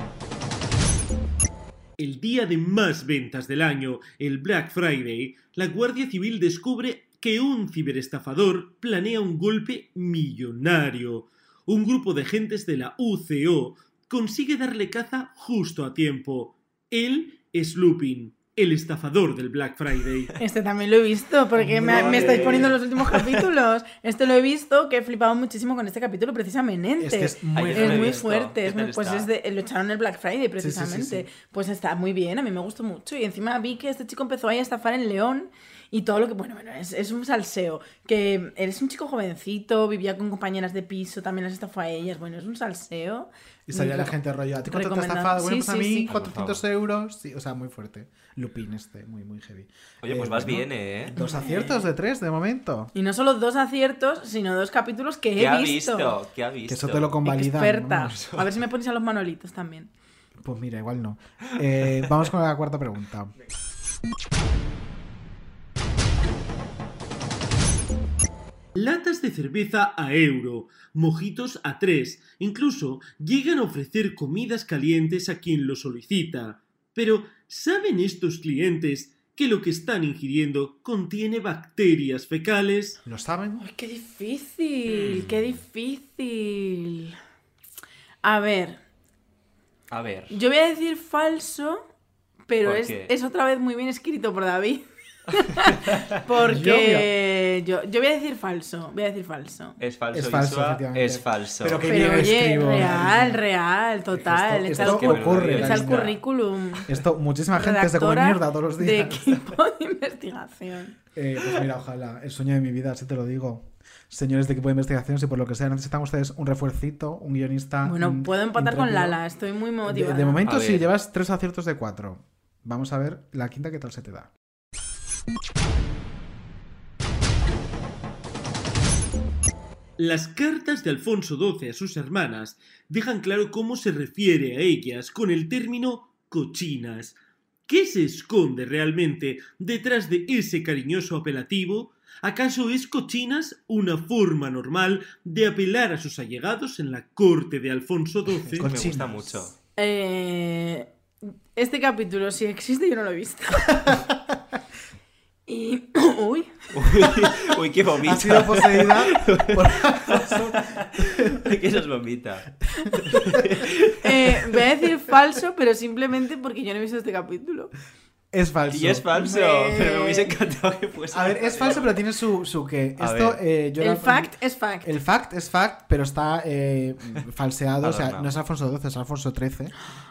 El día de más ventas del año, el Black Friday, la Guardia Civil descubre que un ciberestafador planea un golpe millonario. Un grupo de agentes de la UCO consigue darle caza justo a tiempo. Él es Lupin, el estafador del Black Friday. Este también lo he visto, porque me, me estáis poniendo los últimos capítulos. Este lo he visto, que he flipado muchísimo con este capítulo precisamente. Es que es muy Es fuerte. muy ¿Qué tal fuerte. es muy- está? pues es de- lo echaron el Black Friday sí, sí, precisamente. Pues está muy bien, a mí me gustó mucho. Y encima vi que este chico empezó ahí a estafar en León y todo lo que... Bueno, bueno, es, es un salseo. Que eres un chico jovencito, vivía con compañeras de piso, también las estafó a ellas. Bueno, es un salseo. Y salía Muy la gente rollo. ¿A ti cuánto te has recomendado. estafado? Bueno, Sí, pues a sí, mí sí. 400 euros. Sí, o sea, muy fuerte. Lupin este, muy, muy heavy. Oye, pues vas bien, ¿eh? Dos aciertos de tres de momento. Y no solo dos aciertos, sino dos capítulos que he ¿Qué ha visto. visto? ¿Qué ha visto? Que eso te lo convalidan. Experta. vamos. A ver si me ponéis a los manolitos también. Pues mira, igual no. Eh, vamos con la cuarta pregunta. Latas de cerveza a euro, mojitos a tres, incluso llegan a ofrecer comidas calientes a quien lo solicita. Pero, ¿saben estos clientes que lo que están ingiriendo contiene bacterias fecales? ¿Lo saben? ¡Ay, qué Mm. difícil! ¡Qué difícil! A ver, A ver. yo voy a decir falso, pero ¿Por es, qué? es otra vez muy bien escrito por David. Porque yo, yo voy a decir falso, voy a decir falso. Es falso, Es falso, Isua, efectivamente. es falso. Pero que- Pero bien oye, escribo, real, Marina. real, total. Esto- echa esto el curr- ocurre, echa el Marina. currículum. Esto, muchísima gente se come Redactora mierda todos los días. De equipo de investigación. Eh, pues mira, ojalá. El sueño de mi vida, así te lo digo. Señores de equipo de investigación, si por lo que sea necesitan ustedes un refuercito, un guionista. Bueno, mm, puedo empatar con intrépido. Lala, estoy muy De, motivada. de momento A sí, ver. llevas tres aciertos de cuatro. Vamos a ver la quinta qué tal se te da. Las cartas de Alfonso XII a sus hermanas dejan claro cómo se refiere a ellas con el término cochinas. ¿Qué se esconde realmente detrás de ese cariñoso apelativo? ¿Acaso es cochinas una forma normal de apelar a sus allegados en la corte de Alfonso XII? Me gusta mucho. Eh, este capítulo, si existe, yo no lo he visto. y. Uy. Uy, qué vomita. Ha sido poseída por Uy, que nos vomita. Eh, voy a decir falso, pero simplemente porque yo no he visto este capítulo. Es falso. Y es falso. Hombre. Pero me hubiese encantado que fuese. A ver, es falso, pero tiene su, su qué. pues, A Esto, ver. eh, yo el la- fact es fact. El fact es fact, pero está eh, falseado. o sea, Adornado. no es Alfonso XII, es Alfonso XIII.